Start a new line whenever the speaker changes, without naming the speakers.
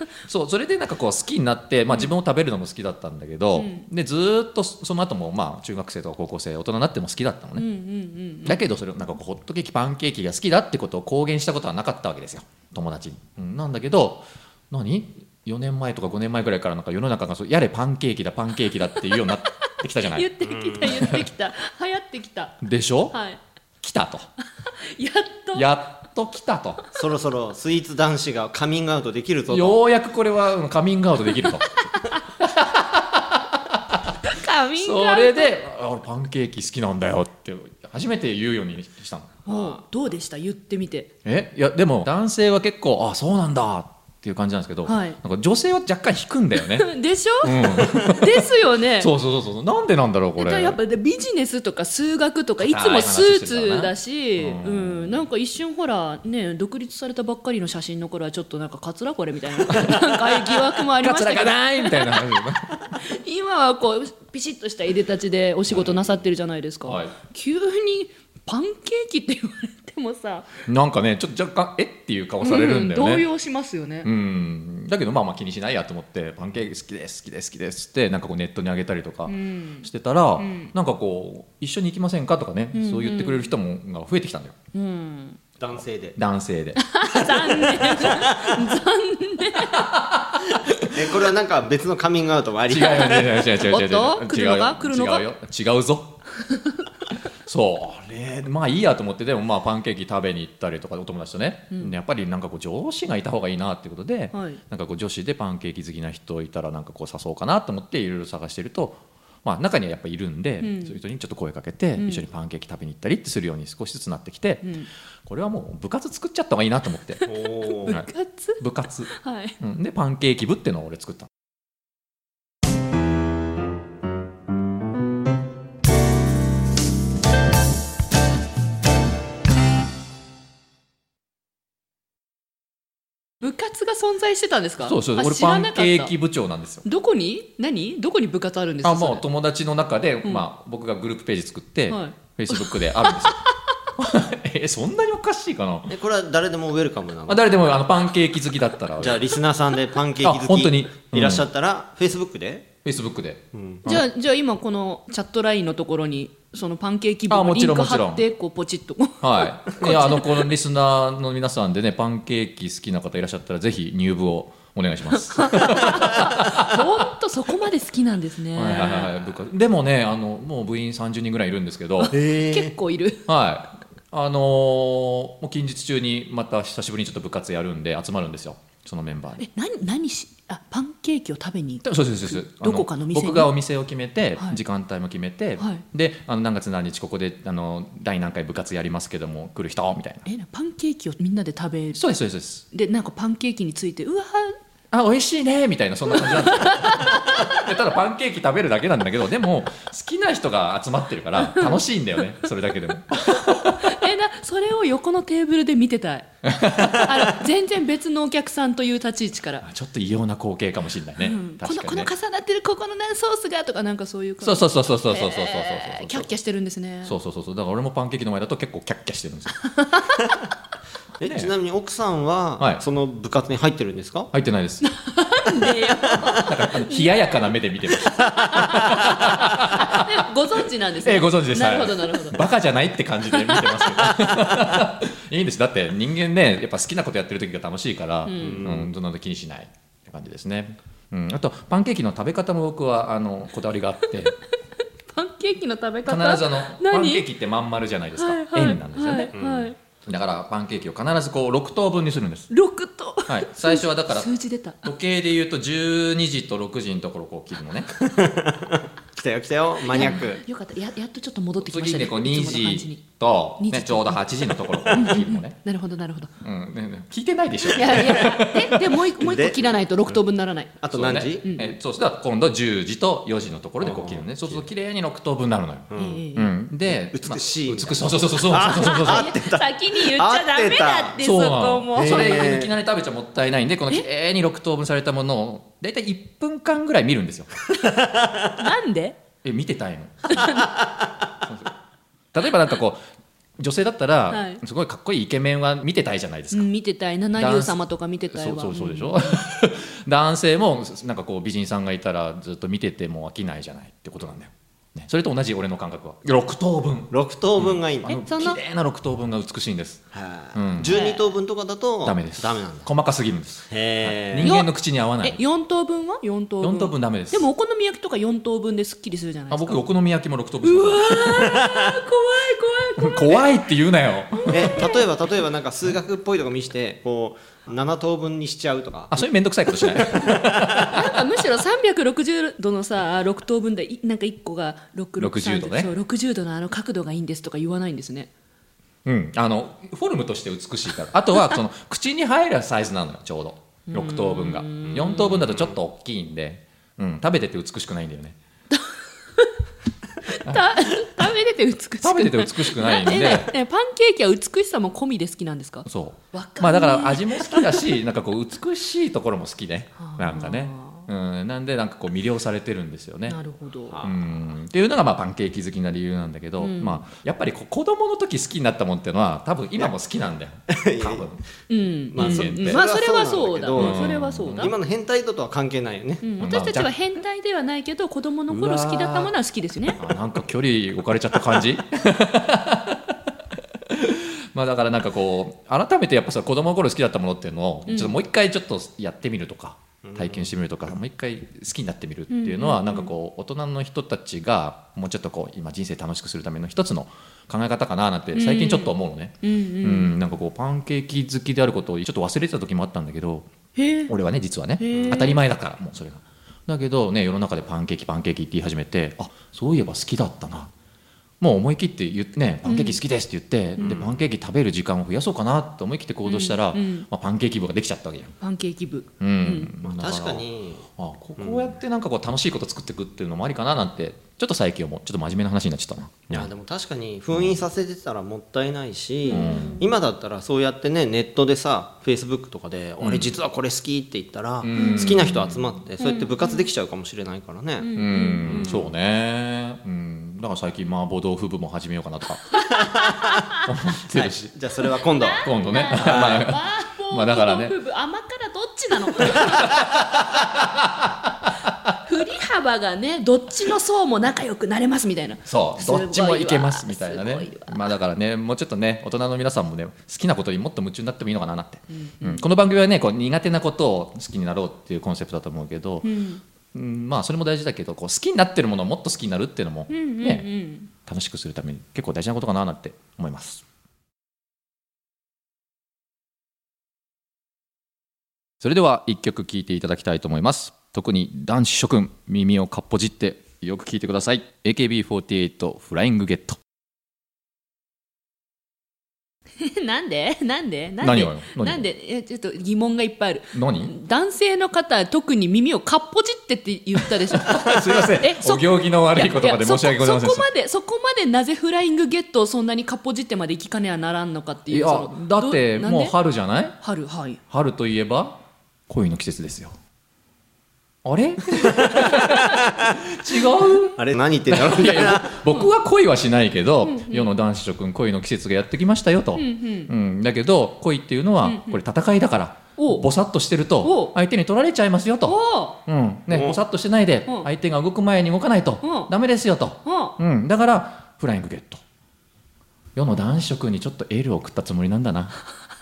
そうそれでなんかこう好きになって、まあ、自分を食べるのも好きだったんだけど、でずーっとその後もまあ中学生とか高校生大人になっても好きだったのね、だけどそれをなんかこうホットケーキパンケーキが好きだってことを公言したことはなかったわけですよ友達に、うんなんだけど何4年前とか5年前ぐらいからなんか世の中がそうやれパンケーキだパンケーキだっていうようになってきたじゃない
言ってきた言ってきた流行ってきた
でしょ、
はい
来たと
やっと
やっと来たと
そろそろスイーツ男子がカミングアウトできるぞと
ようやくこれはうんカミングアウトできると
カミング
そ
アウト
れで「あ俺パンケーキ好きなんだよ」って初めて言うようにしたの
おうどうでした言ってみて
えいやでも男性は結構「あそうなんだ」っっていう感じなんですけど、
はい
なんか女性は若干引くんだよ ね。
でしょ、
うん、
ですよね
そうそうそうそうなんでなんだろうこ
だから
れ。
やっぱでビジネスとか数学とかいつもスーツだし
硬い話してるからな
う
うん
ん、なんか一瞬ほらね独立されたばっかりの写真の頃はちょっとなんかカツラこれみたいな なんかああいう疑惑もありま
カ
し
ツ
た
ラ
け
が
ど
ないみたいな 話
今はこうピシッとしたいでたちでお仕事なさってるじゃないですか、
はい
急にパンケーキって言われてもさ、
なんかねちょっと若干えっていう顔される
うんん、
だよね。
動揺しますよね、
うん、だけどまあまあ気にしないやと思ってパンケーキ好きです好きです好きですってなんかこうネットに上げたりとか
ん
してたら、
ん
なんかこう一緒に行きませんかとかね、そう言ってくれる人もが増えてきたんだよ
うん、
男性で
男性で
残念
えこれはなんか別のカミングアウトもあり
違うよね違う違う違う違う違う違う違う違う違う違う違う違
おっと来るのか来るのか
う違う ぞそうあれまあいいやと思ってでもまあパンケーキ食べに行ったりとかお友達とね、やっぱりなんかこう上司がいた方がいいなっていうことで、
はい
なんかこう女子でパンケーキ好きな人いたらなんかこう誘おうかなと思っていろいろ探してると、まあ、中にはやっぱいるんで、
ん
そういう人にちょっと声かけて、一緒にパンケーキ食べに行ったりってするように少しずつなってきて、
ん
これはもう部活作っちゃった方がいいなと思 って
お
部
ー
活
活
部活、
はい
うん、でパンケーキ部っていうのを俺作った
部活が存在してたんですか
そうそう
あ
俺
知ら
パン
なかった
ケーキ部長なんですよ
どこに何どこに部活あるんですか
あも
そうれ
友達の中で、
ん
まあ、僕がグループページ作って、
はい
フェイスブックであるん ですよえそんなにおかしいかな
えこれは誰でもウェルカムな
あ
の
誰でもあのパンケーキ好きだったら
じゃあリスナーさんでパンケーキ
あ
好
本
き
当にうん
いらっしゃったらフェイスブックで
フェイスブックで、
じゃあじゃあ今このチャットラインのところにそのパンケーキ部
あ
の
も
リ
ち
ン
ろん
ク
もちろん
貼ってこうポチッと
はいいやあのこのリスナーの皆さんでねパンケーキ好きな方いらっしゃったらぜひ入部をお願いし ます、はい
本当そこまで好きなんですね
はいはいはい部活でもねあのもう部員30人ぐらいいるんですけどはい
結構いる
あのーもう近日中にまた久しぶりにちょっと部活やるんで集まるんですよそのメンバーで
え何何しあパンケーキを食べに行く
そうですそうです
どこかの店に
あ僕がお店を決めて、
はい
時間帯も決めて、
はい
であの何月何日ここであの第何回部活やりますけども来る人みたいな
えなパンケーキをみんなで食べる
そうですそうですそうです
でなんかパンケーキについてうわ
あ美味しいねみたいなそんな感じなん ですよでただパンケーキ食べるだけなんだけどでも好きな人が集まってるから楽しいんだよねそれだけでも
えなそれを横のテーブルで見てた いあの全然別のお客さんという立ち位置から、
あちょっと異様な光景かもしれないね、
うんこ
確
の
か
こ
に
の
ね
重なってるここのねソースがとかなんかそういう感じ
そうそうそうそうそうそうそうそうそう
えーキャッキャしてるんですね
そうそうそうそうだから俺もパンケーキの前だと結構キャッキャしてるんですよ
え
ね
ちなみに奥さん
はい
はその部活に入ってるんですか
入ってないです
なんでよ
あの冷ややかな目で見てます
でもご存知なんですね、
ええご存知です
な
はい
るほどなるほど
バカじゃないって感じで見てますけど いいんですだって人間ねやっぱ好きなことやってる時が楽しいから、うんそんなの気にしないって感じですね、うん、あとパンケーキの食べ方も僕はあのこだわりがあって必
パンケーキの食べ
ずあ
方
の
何
パンケーキってまん丸じゃないですか、
はいはい
円なんですよね、
はいはい
だからパンケーキを必ずこう6等分にするんです、
六と
はい、最初はだ から
数字出た
時計で言うと12時と6時のところをこう切る のね
来たよ来たよマニアック
よかったややっとちょっと戻ってきまし
次
たね
ねこう
いつも
2
の感じ
時
に
と、
2
ね、
時
ちょうど8時のところをこう切るのね
なるほどなるほど
うんねね聞いて ないでしょ
いやいやえでもう一個もう一個
で
切らないと六等分ならない
あと何時、
そう,、ねえそうしたら今度10時と4時のところでこう切るのねそうすると綺麗に6等分になるのよ、
ええ
うんで
美しい
まあ美しいそうそうそうそうそうそうそうそう
合ってた
先に言っちゃダメだって
そう
そ
な
こ
の
も
それ
へえ
いきなり食べちゃもったいないんでこの綺麗に6等分されたものを大体1分間ぐらい見るんですよ
なんで
え見てたいのそうそう例えばなんかこう女性だったら、
はい
すごいかっこいいイケメンは見てたいじゃないですか
うん見てたい七龍様とか見てたい
そう
わ
そうそうでしょ 男性もなんかこう美人さんがいたらずっと見てても飽きないじゃないってことなんだよ、ね、それと同じ俺の感覚は6等分
6等分がいいんだ、
あの
その
綺麗な6等分が美しいんです
はい
うん
12等分とかだと
ダメです
ダメなんだ
細かすぎるんです
へえ
人間の口に合わな
え
い
四等分は四等分
4等分ダメです
でもお好み焼きとか四等分ですっきりするじゃない
あ
ですか
僕お好み焼きも6等分うわ怖い怖い怖い 怖いって言うなよ
え例えば例えばなんか数学っぽいとか見してこう7等分にしちゃうとか
あそういう面倒くさいことしない
なんかむしろ360度のさ6等分でいなんか1個が6
60度ね
そう60度のあの角度がいいんですとか言わないんですね
うんあのフォルムとして美しいからあとはその口に入るサイズなのよちょうど6等分が4等分だとちょっと大きいんで、うん、食べてて美しくないんだよね
た食べれて美しくない
食べてて美しくないんで
えねえパンケーキは美しさも込みで好きなんですか
そう
わかる
まあだから味も好きだし なんかこう美しいところも好きねなんかね、うん、なんでなんかこう魅了されてるんですよね
なるほど
うんっていうのがまあパンケーキ好きな理由なんだけど、まあ、やっぱりこ子供の時好きになったもんっていうのは多分今も好きなんだ よ多分
うん
まあ
人
そ
間っ
うん
て
まあそれはそうだ
そ
な
れはそう
んだけど
それはそうだ
今の変態度とは関係ないよね、
うん
まあ
私たちは変態ではないけど子供の頃好きだったものは好きですよね
あなんか距離置かれちゃった 感じまあだからなんかこう改めてやっぱさ子供の頃好きだったものっていうのをちょっともう一回ちょっとやってみるとか体験してみるとかもう一回好きになってみるっていうのはなんかこう大人の人たちがもうちょっとこう今人生楽しくするための一つの考え方かななんて最近ちょっと思うのね、
うんう
うん
ん
なんかこうパンケーキ好きであることをちょっと忘れてた時もあったんだけど
へえ
俺はね実はね
へえ
当たり前だからもうそれがだけどね世の中でパンケーキパンケーキって言い始めてあそういえば好きだったなもう思い切って言って、ね、パンケーキ好きですって言って、でパンケーキ食べる時間を増やそうかなと思い切って行動したら、
うんうん
まあ、パンケーキ部ができちゃったわけやん、
パンケーキ部
うん
まあ、
だら
確かに
あここうやってなんかこう楽しいこと作っていくっていうのもありかななんてちょっと最近思うちょっと真面目な話になっちゃったない
やでも確かに封印させてたらもったいないし、今だったらそうやってねネットでさフェイスブックとかで「俺実はこれ好き」って言ったら、好きな人集まって、そうやって部活できちゃうかもしれないからね、
うん、そうね、うん、だから最近麻婆豆腐部も始めようかなとか思って
はい、
るし、
じゃあそれは今度
今度ね、 まあ
あー
まあだからね
ポークの部分甘辛どっちなの 振り幅がねどっちの層も仲良くなれますみたいな
そう
すごい
ど
わ
っちもいけますみたいな
すごい
ね
わ
まあだからねもうちょっとね大人の皆さんもね好きなことにもっと夢中になってもいいのかななって、うんこの番組はねこう苦手なことを好きになろうっていうコンセプトだと思うけど、
ん
うんまあそれも大事だけどこう好きになってるものをもっと好きになるっていうのも、ね
うんうんうん
楽しくするために結構大事なことかななんて思います。それでは一曲聴いていただきたいと思います。特に男子諸君、耳をかっぽじってよく聴いてください。AKB48 フライングゲット。
なんでなんでなん
何
で
がよ何が
なんでえちょっと疑問がいっぱいある
何
男性の方特に耳をかっぽじってって言ったでしょ
すいませ
えそ
お行儀の悪い言葉で申し訳ございません
ややそこそこまでそこまでなぜフライングゲットをそんなにかっぽじってまでいきかねはならんのかっていう
いや
その
だって
ど
もう
なんで
春じゃない
春はい
春といえば恋の季節ですよあれ 違う
あれ何言ってんだろう みたいな
僕は恋はしないけど、世の男子諸君恋の季節がやってきましたよと、うんだけど恋っていうのは、これ戦いだから
おう
ぼさっとしてると
おう
相手に取られちゃいますよ
お
と、
お
うんね、
うん
ぼさっとしてないで
うん
相手が動く前に動かない
うん
とダメですよと、
は
うん、だからフライングゲット世の男子諸君にちょっとエールを送ったつもりなんだな